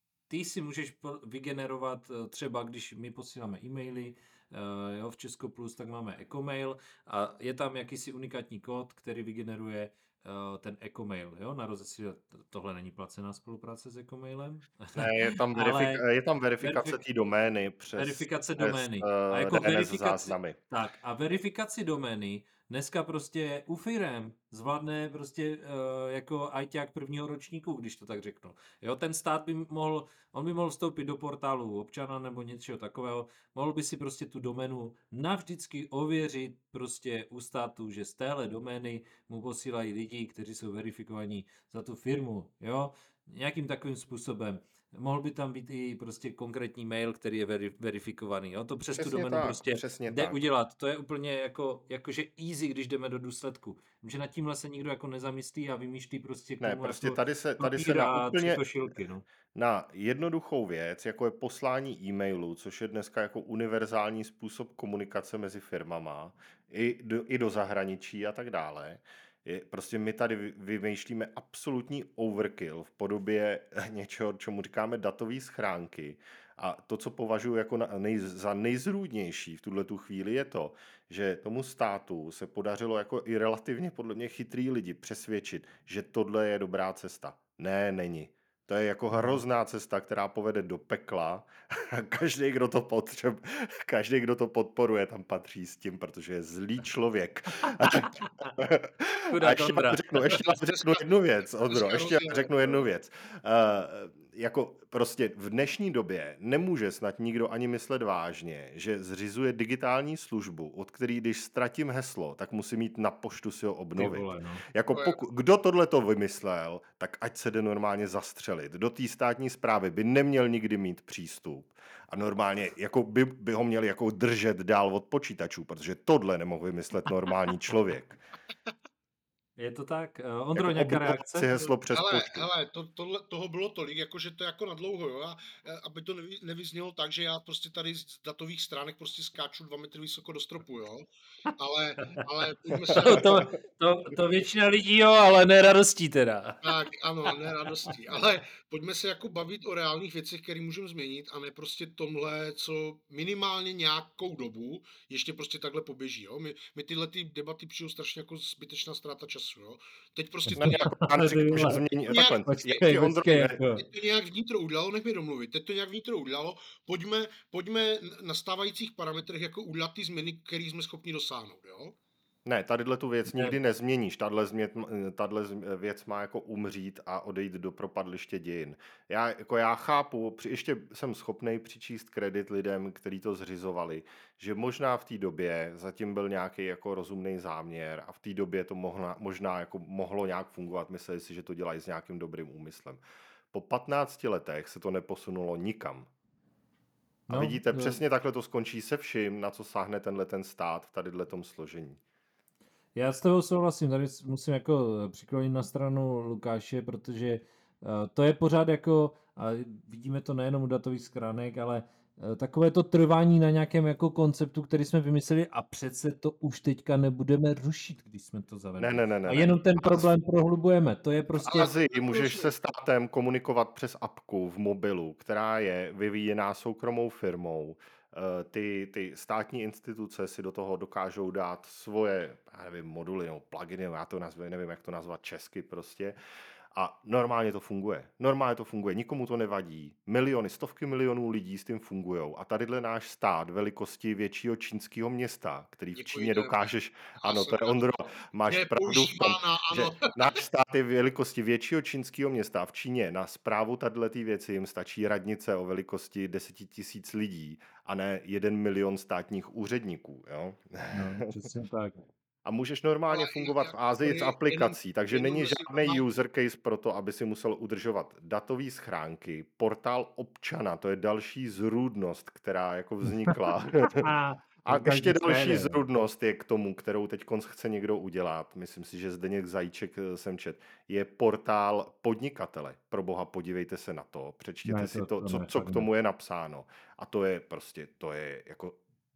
ty si můžeš vygenerovat třeba, když my posíláme e-maily, jo, v Česko Plus, tak máme Ecomail a je tam jakýsi unikátní kód, který vygeneruje ten Ecomail, jo, na rozesíle, tohle není placená spolupráce s Ecomailem. Ne, je tam, verifik, je tam verifikace verifik, té domény přes, verifikace domény. Přes, uh, a jako DNS verifikaci, záznamy. Tak a verifikaci domény dneska prostě u firem zvládne prostě uh, jako ajťák prvního ročníku, když to tak řeknu. Jo, ten stát by mohl, on by mohl vstoupit do portálu občana nebo něčeho takového, mohl by si prostě tu doménu navždycky ověřit prostě u státu, že z téhle domény mu posílají lidi, kteří jsou verifikovaní za tu firmu, jo, nějakým takovým způsobem mohl by tam být i prostě konkrétní mail, který je veri, verifikovaný. Jo? To přes přesně tu domenu tak, prostě jde tak. udělat. To je úplně jako, jakože easy, když jdeme do důsledku. Že nad tímhle se nikdo jako nezamyslí a vymýšlí prostě k tomu Ne, prostě jako tady se, tady se na úplně, šilky, no. na jednoduchou věc, jako je poslání e-mailu, což je dneska jako univerzální způsob komunikace mezi firmama, i do, i do zahraničí a tak dále, je, prostě my tady vymýšlíme absolutní overkill v podobě něčeho, čemu říkáme datové schránky. A to, co považuji jako na, nej, za nejzrůdnější v tuhle tu chvíli, je to, že tomu státu se podařilo jako i relativně podle mě chytrý lidi přesvědčit, že tohle je dobrá cesta. Ne, není. To je jako hrozná cesta, která povede do pekla. každý, kdo to potřeb, každý, kdo to podporuje, tam patří s tím, protože je zlý člověk. a ještě vám řeknu, ještě vám řeknu jednu věc, Ondro, ještě vám řeknu jednu věc. Uh, jako prostě v dnešní době nemůže snad nikdo ani myslet vážně, že zřizuje digitální službu, od který, když ztratím heslo, tak musím mít na poštu si ho obnovit. Vole, no. Jako poku, kdo tohle to vymyslel, tak ať se jde normálně zastřelit. Do té státní zprávy by neměl nikdy mít přístup. A normálně jako by, by ho měli jako držet dál od počítačů, protože tohle nemohl vymyslet normální člověk. Je to tak? Uh, Ondro, jako nějaká reakce? Heslo přes ale, ale to, tohle, toho bylo tolik, jakože to je jako na dlouho, jo? A, aby to nevy, nevyznělo tak, že já prostě tady z datových stránek prostě skáču dva metry vysoko do stropu, jo? Ale, ale se... to, to, to, většina lidí, jo, ale ne radostí teda. Tak, ano, ne radostí. Ale pojďme se jako bavit o reálných věcech, které můžeme změnit a ne prostě tomhle, co minimálně nějakou dobu ještě prostě takhle poběží, jo? My, my tyhle ty debaty přijou strašně jako zbytečná ztráta času času, jo. Teď prostě to, nějak, jako. teď to nějak vnitro udělalo, nech mi domluvit, teď to nějak vnitro udělalo, pojďme, pojďme na stávajících parametrech jako udělat ty změny, které jsme schopni dosáhnout, jo. Ne, tadyhle tu věc nikdy nezměníš. Tahle, změt, věc má jako umřít a odejít do propadliště dějin. Já, jako já chápu, ještě jsem schopný přičíst kredit lidem, kteří to zřizovali, že možná v té době zatím byl nějaký jako rozumný záměr a v té době to mohla, možná jako mohlo nějak fungovat. Mysleli si, že to dělají s nějakým dobrým úmyslem. Po 15 letech se to neposunulo nikam. A no, vidíte, no. přesně takhle to skončí se vším, na co sáhne tenhle ten stát v tadyhle tom složení. Já s tebou souhlasím, tady musím jako eh, přiklonit na stranu Lukáše, protože uh, to je pořád jako, a vidíme to nejenom u datových schránek, ale uh, takové to trvání na nějakém jako konceptu, který jsme vymysleli a přece to už teďka nebudeme rušit, když jsme to zavedli. Ne, ne, ne, ne. A jenom ten problém prohlubujeme. To je prostě... V Azii můžeš se státem komunikovat přes apku v mobilu, která je vyvíjená soukromou firmou eh, ty, ty státní instituce si do toho dokážou dát svoje, já nevím, moduly nebo pluginy, já to nazvu, nevím, jak to nazvat česky prostě, a normálně to funguje. Normálně to funguje, nikomu to nevadí. Miliony, stovky milionů lidí s tím fungují. A tadyhle náš stát velikosti většího čínského města, který v Číně dokážeš, ano, to je Ondro, máš pravdu v tom, že náš stát je velikosti většího čínského města. V Číně na zprávu tadyhle věci jim stačí radnice o velikosti deseti tisíc lidí a ne jeden milion státních úředníků. Jo? No, přesně tak a můžeš normálně Ale fungovat v Ázii s aplikací, takže jenom není žádný user case pro to, aby si musel udržovat datové schránky, portál občana, to je další zrůdnost, která jako vznikla. A ještě další zrůdnost je k tomu, kterou teď chce někdo udělat, myslím si, že Zdeněk Zajíček eh, jsem čet, je portál podnikatele. Pro boha, podívejte se na to, přečtěte ne, si to, to co, co k tomu je napsáno. A to je prostě, to je jako